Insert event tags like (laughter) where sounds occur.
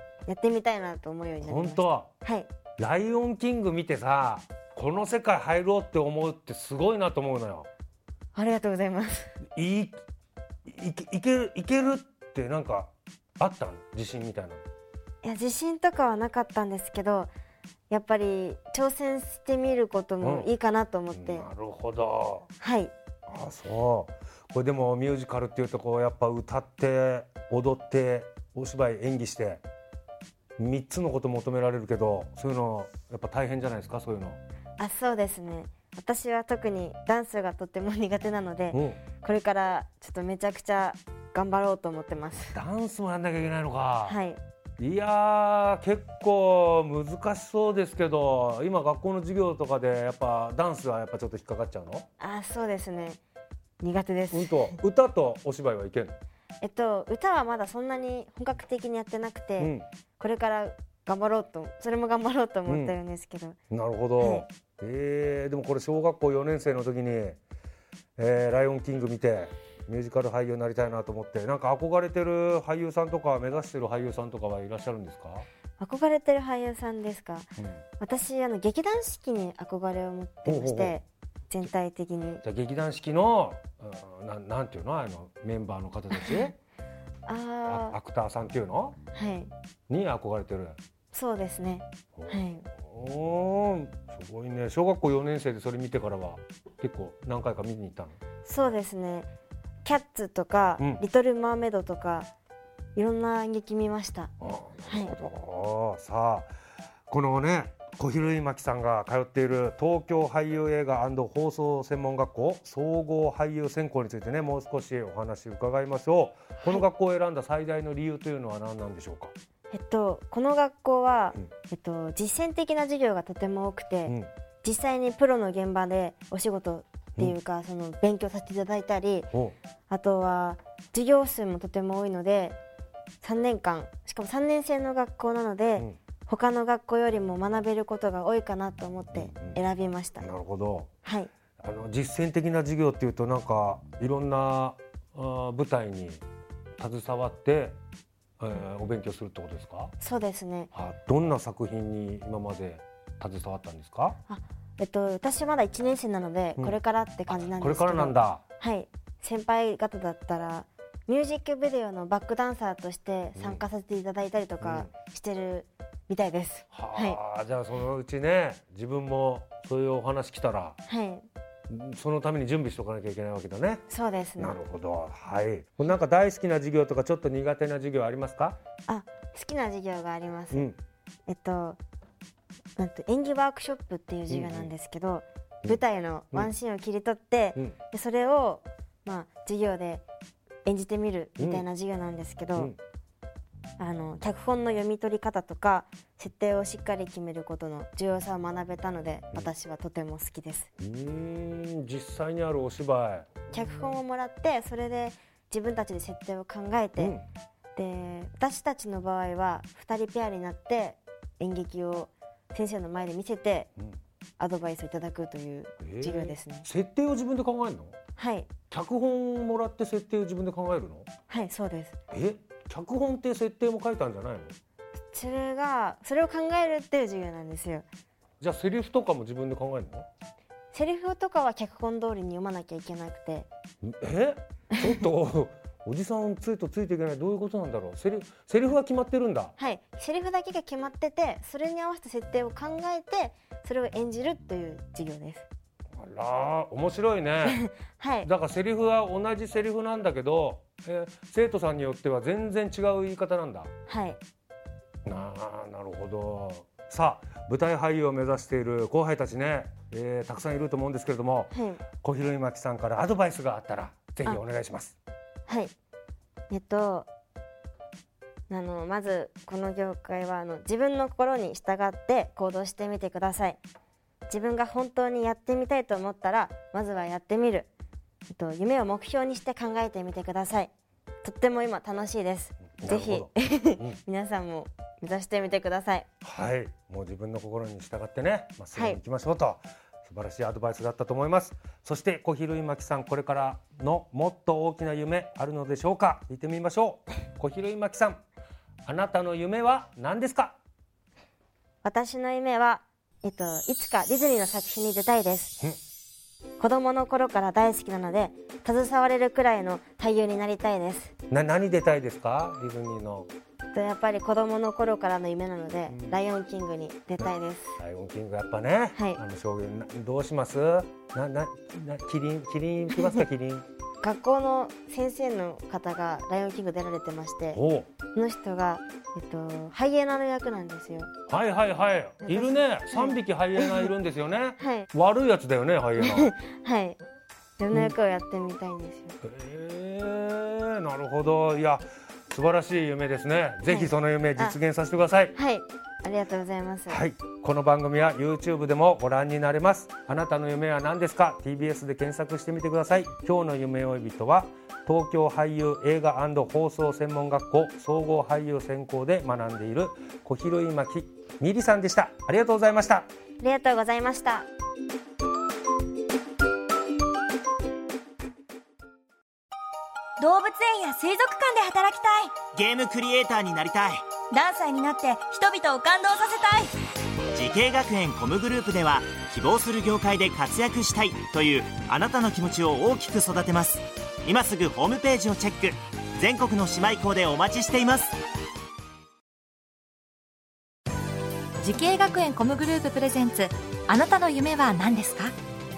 やってみたいなと思うようになりま本した当はい「ライオンキング」見てさこの世界入ろうって思うってすごいなと思うのよ。ありがとうございますいいいけいけるいけるってなんかあったの自信みたいなのいや自信とかはなかったんですけどやっぱり挑戦してみることもいいかなと思って、なるほどはいあそうこれでもミュージカルっていうとこうやっぱ歌って踊ってお芝居演技して3つのこと求められるけどそういうのやっぱ大変じゃないですかそういうの、あそうですね私は特にダンスがとっても苦手なので、うん、これからちょっとめちゃくちゃ頑張ろうと思ってます。ダンスもやんなきゃいけないのか、はい、いやー結構難しそうですけど今学校の授業とかでやっぱダンスはやっぱちょっと引っかかっちゃうのあ、そうですね。苦手です。うんと歌とお芝居はいけんの、えっと、歌はまだそんなに本格的にやってなくて、うんこれから頑張ろうと、それも頑張ろうと思ってるんですけど。なるほど、はいえーでもこれ小学校4年生の時に「えーライオンキング」見てミュージカル俳優になりたいなと思ってなんか憧れてる俳優さんとか目指してる俳優さんとかはいらっしゃるんですか、憧れてる俳優さんですか。私、あの劇団四季に憧れを持ってまして、ほうほうほう全体的に。じゃあ劇団四季の、うん、なんなんていうのあのメンバーの方たちああアクターさんっていうのあ、はい、に憧れてる。そうですね。はい。おーすごいね小学校4年生でそれ見てからは結構何回か見に行ったのそうですね。キャッツとか、うんリトルマーメイドとか、いろんな演劇見ました。なるほど、さあこのね小比類巻さんが通っている東京俳優映画放送専門学校総合俳優専攻についてねもう少しお話伺いましょう、この学校を選んだ最大の理由というのは何なんでしょうか、えっと、この学校は、うんえっと、実践的な授業がとても多くて、うん実際にプロの現場でお仕事っていうか、その勉強させていただいたりおあとは授業数もとても多いので3年間しかも3年生の学校なので、うん他の学校よりも学べることが多いかなと思ってうんうん選びました、なるほどはい、あの実践的な授業っていうとなんかいろんなあー舞台に携わってあえーお勉強するってことですかそうですね。あどんな作品に今まで携わったんですかえっと私まだ1年生なので、うんこれからって感じなんですけど。これからなん。だはい。先輩方だったらミュージックビデオのバックダンサーとして参加させていただいたりとかしてるみたいです。はあ、じゃあそのうちね自分もそういうお話来たらはい。そのために準備しておかなきゃいけないわけだねそうですねな。るほどはいなんか大好きな授業とかちょっと苦手な授業ありますかあ、好きな授業があります。んえっと。なんと演技ワークショップっていう授業なんですけど、うん舞台のワンシーンを切り取って、うんでそれを、まあ、授業で演じてみるみたいな授業なんですけど、うんあの脚本の読み取り方とか設定をしっかり決めることの重要さを学べたので、私はとても好きですうーん実際にあるお芝脚本をもらってそれで自分たちで設定を考え居、て、で私たちの場合は2人ペアになって演劇を先生の前で見せてうんアドバイスをいただくという授業ですね、設定を自分で考えるのはい脚本をもらって設定を自分で考えるのはいそうですえ脚本って設定も書いたんじゃないのそれがそれを考えるっていう授業なんですよじゃあセリフとかも自分で考えるのセリフとかは脚本通りに読まなきゃいけなくてえちょっとおじさんついとついていけないどういうことなんだろうセリセリフは決まってるんだはいセリフだけが決まっててそれに合わせた設定を考えてそれを演じるという授業ですあら面白い (laughs) ねはいだからセリフは同じセリフなんだけど、えー生徒さんによっては全然違う言い方なんだはいなあなるほどさあ舞台俳優を目指している後輩たちね、えーたくさんいると思うんですけれどもはい小広真紀さんからアドバイスがあったらぜひお願いしますはい。えっと、あのまずこの業界はあの自分の心に従って行動してみてください。自分が本当にやってみたいと思ったらまずはやってみる。えっと夢を目標にして考えてみてください。とっても今楽しいです。ぜなひるほどうん皆さんも目指してみてください。はい、もう自分の心に従ってね、まっすぐに行きましょうと、素晴らしいアドバイスだったと思います。そして小比類巻さん、これからのもっと大きな夢あるのでしょうか。聞いてみましょう。小比類巻さん、あなたの夢は何ですか。私の夢は、えっと、いつかディズニーの作品に出たいです。子供の頃から大好きなので、携われるくらいの俳優になりたいです。な、何出たいですか。ディズニーのとやっぱり子供の頃からの夢なので、ライオンキングに出たいです。ライオンキングやっぱね、はいあの証言、などうします。な、な、な、キリン、キリン行き (laughs) ますか、キリン。学校の先生の方がライオンキング出られてまして、おうその人がえっとハイエナの役なんですよ。。はいはいはい、いるね、三匹ハイエナいるんですよねはい悪いやつだよね、ハイエナ。はい。その役をやってみたいんですよ。えー、なるほどいや素晴らしい夢ですねぜひその夢実現させてくださいはい。ありがとうございます。はい、この番組は YouTube でもご覧になれますあなたの夢は何ですか TBS で検索してみてください今日の夢追い人は東京俳優映画放送専門学校総合俳優専攻で学んでいる小比類巻みりさんでしたありがとうございましたありがとうございました。動物園や水族館で働きたいゲームクリエイターになりたいダンサーになって人々を感動させたい時系学園コムグループでは希望する業界で活躍したいというあなたの気持ちを大きく育てます今すぐホームページをチェック全国の姉妹校でお待ちしています時系学園コムグループプレゼンツあなたの夢は何ですか